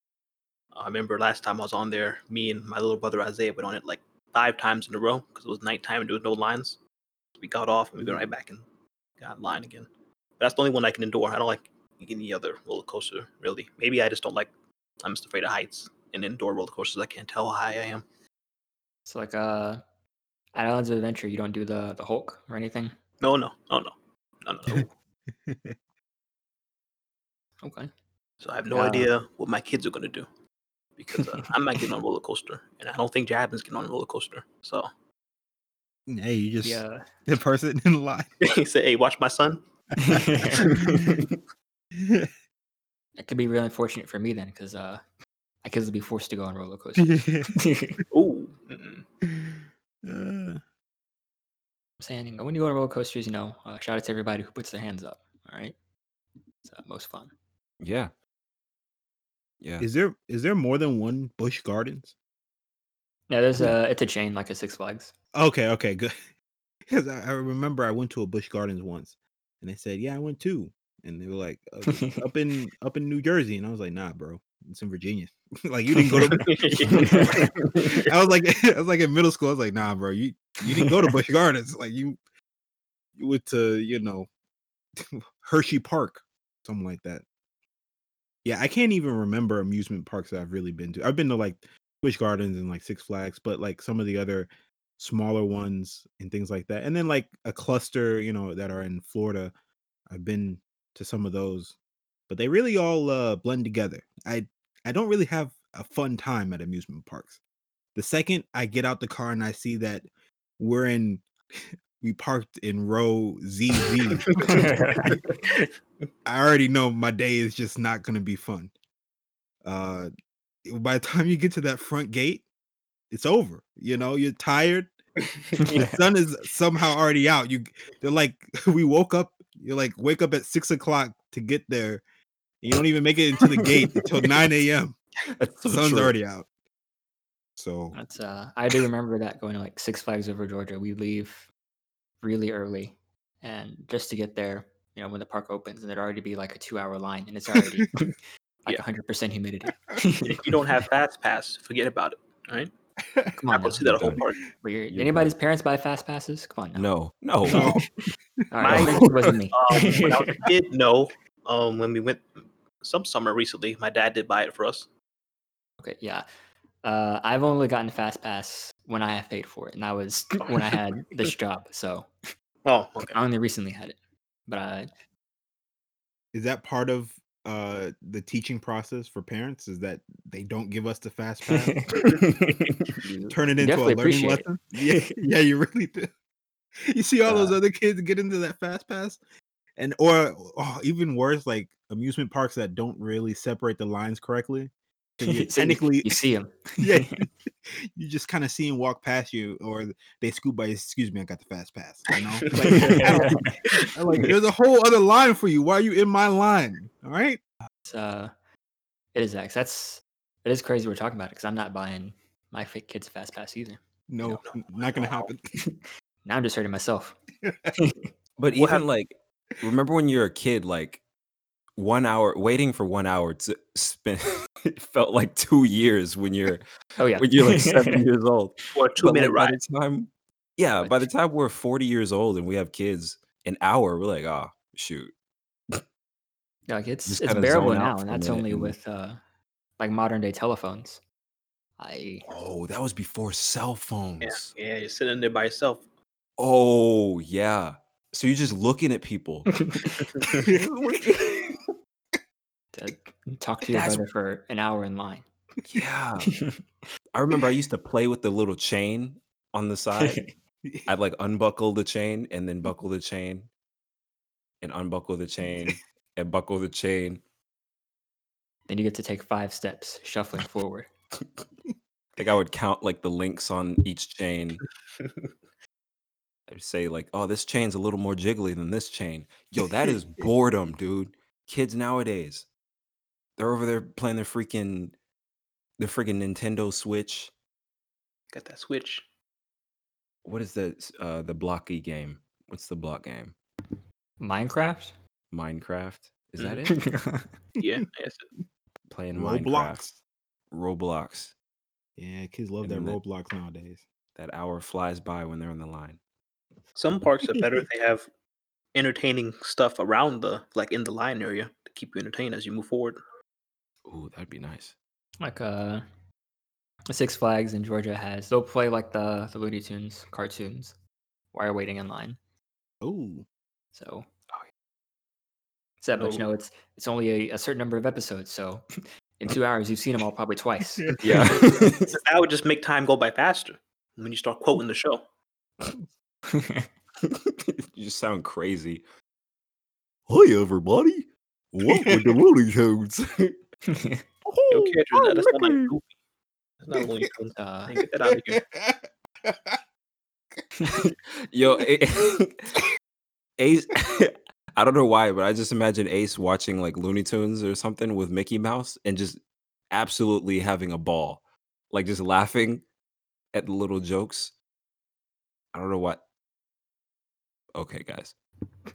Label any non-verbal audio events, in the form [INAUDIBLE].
I remember last time I was on there, me and my little brother Isaiah went on it like five times in a row because it was nighttime and there was no lines. We got off and we went right back and got in line again. But that's the only one I can endure. I don't like any other roller coaster really. Maybe I just don't like. I'm just afraid of heights and indoor roller coasters. I can't tell how high I am. So like uh, at Islands of Adventure, you don't do the the Hulk or anything. No, no, no, no, no, no. no. Okay. So I have no Yeah. idea what my kids are gonna do because uh, I'm not getting on a roller coaster, and I don't think Jasmine's getting on a roller coaster. So [LAUGHS] Hey, you just Yeah. the person in line. he said, "Hey, watch my son." It could be really unfortunate for me then, because uh, I kids will be forced to go on roller [LAUGHS] coasters. [LAUGHS] I'm Ooh, mm-mm. Uh, saying when you go on roller coasters, you know, uh, shout out to everybody who puts their hands up. All right, it's uh, most fun. Yeah. Yeah. is there is there more than one Bush Gardens? Yeah, there's a it's a chain like a Six Flags. Okay, okay, good. [LAUGHS] Because I, I remember I went to a Bush Gardens once, and they said, "Yeah, I went too," and they were like, "Uh, "Up in up in New Jersey," and I was like, "Nah, bro, it's in Virginia." [LAUGHS] like you didn't go to. [LAUGHS] I was like, [LAUGHS] I was like in middle school. I was like, "Nah, bro, you you didn't go to Bush Gardens. Like you you went to you know [LAUGHS] Hershey Park, something like that." Yeah, I can't even remember amusement parks that I've really been to. I've been to like Bush Gardens and like Six Flags, but like some of the other smaller ones and things like that. And then like a cluster, you know, that are in Florida. I've been to some of those, but they really all uh, blend together. I I don't really have a fun time at amusement parks. The second I get out the car and I see that we're in [LAUGHS] we parked in row ZZ, I already know my day is just not going to be fun. Uh by the time you get to that front gate, it's over. You know, you're tired. the sun is somehow already out. You they're like [LAUGHS] we woke up. You're like wake up at six o'clock to get there. And you don't even make it into the gate until nine a.m. That's so sun's true. already out. So That's uh, I do remember that going to like Six Flags over Georgia. We leave really early, and just to get there, you know, when the park opens, and there'd already be like a two-hour line, and it's already like Yeah. 100 percent humidity. And if you don't have Fast Pass, forget about it. All right, come I on, now. will see that whole Done. part. Weird. You're Anybody's parents buy fast passes? Come on, now. No, no. [LAUGHS] [LAUGHS] [LAUGHS] No. All right, My- it [LAUGHS] wasn't me. Um, when I was a kid, no. Um, when we went some summer recently, my dad did buy it for us. Okay, yeah. Uh, I've only gotten fast pass when I have paid for it, and that was when I had [LAUGHS] this job. So Oh, okay. I only recently had it, but uh, [LAUGHS] I, is that part of uh the teaching process for parents? Is that they don't give us the fast [LAUGHS] pass? [LAUGHS] turn it into a Definitely learning appreciate it. [LAUGHS] lesson. Yeah, yeah, you really do. [LAUGHS] You see all Uh. those other kids get into that fast pass, and or oh, even worse, like amusement parks that don't really separate the lines correctly. So [LAUGHS] So you you- technically, you see him. yeah, you just kind of see him walk past you, or they scoot by. Excuse me, I got the fast pass. You know, like, [LAUGHS] I'm like, there's a whole other line for you. Why are you in my line? All right. It's, uh, it is X. That's it is crazy we're talking about it because I'm not buying my fake kids a fast pass either. No, No, n- not gonna happen. Now I'm just hurting myself. But What even like, remember when you were a kid, like one hour waiting for one hour to spend [LAUGHS] it felt like two years when you're Oh yeah, when you're like [LAUGHS] [LAUGHS] seven years old. For a two But, minute ride. like, By the time, yeah, But- by the time we're 40 years old and we have kids, an hour, we're like, oh shoot. Yeah, like it's just it's kinda bearable zone out now, for and a that's minute only and- with uh, like modern day telephones. I Oh, that was before cell phones. Yeah, [LAUGHS] yeah, you're sitting there by yourself. Oh yeah. So you're just looking [LAUGHS] at people. to talk to your That's- brother for an hour [LAUGHS] in line. yeah. I remember I used to play with the little chain on the side. I'd like unbuckle the chain and then buckle the chain and unbuckle the chain and buckle the chain. Then you get to take five steps, shuffling forward. I think I would count like the links on each chain. I'd say like, oh, this chain's a little more jiggly than this chain. Yo, that is boredom, dude. Kids nowadays, they're over there playing their freaking, the freaking Nintendo Switch. Got that switch. What is the s- uh the blocky game? What's the block game? Minecraft? Minecraft. Is that it? [LAUGHS] it? [LAUGHS] Yeah, yes. Playing Minecraft. Roblox. Roblox. Yeah, kids love And that then that- Roblox nowadays. That hour flies by when they're on the line. Some parks are better if they have entertaining stuff around the like in the line area to keep you entertained as you move forward. Ooh, that'd be nice. like uh Six Flags in Georgia has they'll play like the, the Looney Tunes cartoons while you're waiting in line. Oh, So it's that, but you No. know it's it's only a, a certain number of [LAUGHS] episodes, so in two hours you've seen them all probably twice. [LAUGHS] Yeah. That would just make time go by faster when you start quoting the show. you just sound crazy. Hi, everybody. Welcome [LAUGHS] to Looney Tunes. [LAUGHS] Yo, catch that. That's not like goofy. That's not Looney Tunes. [LAUGHS] uh, Hey, Get that out of here. [LAUGHS] Yo, A- Ace. [LAUGHS] I don't know why, but I just imagine Ace watching like Looney Tunes or something with Mickey Mouse and just absolutely having a ball, like just laughing at the little jokes. I don't know what. Okay, guys.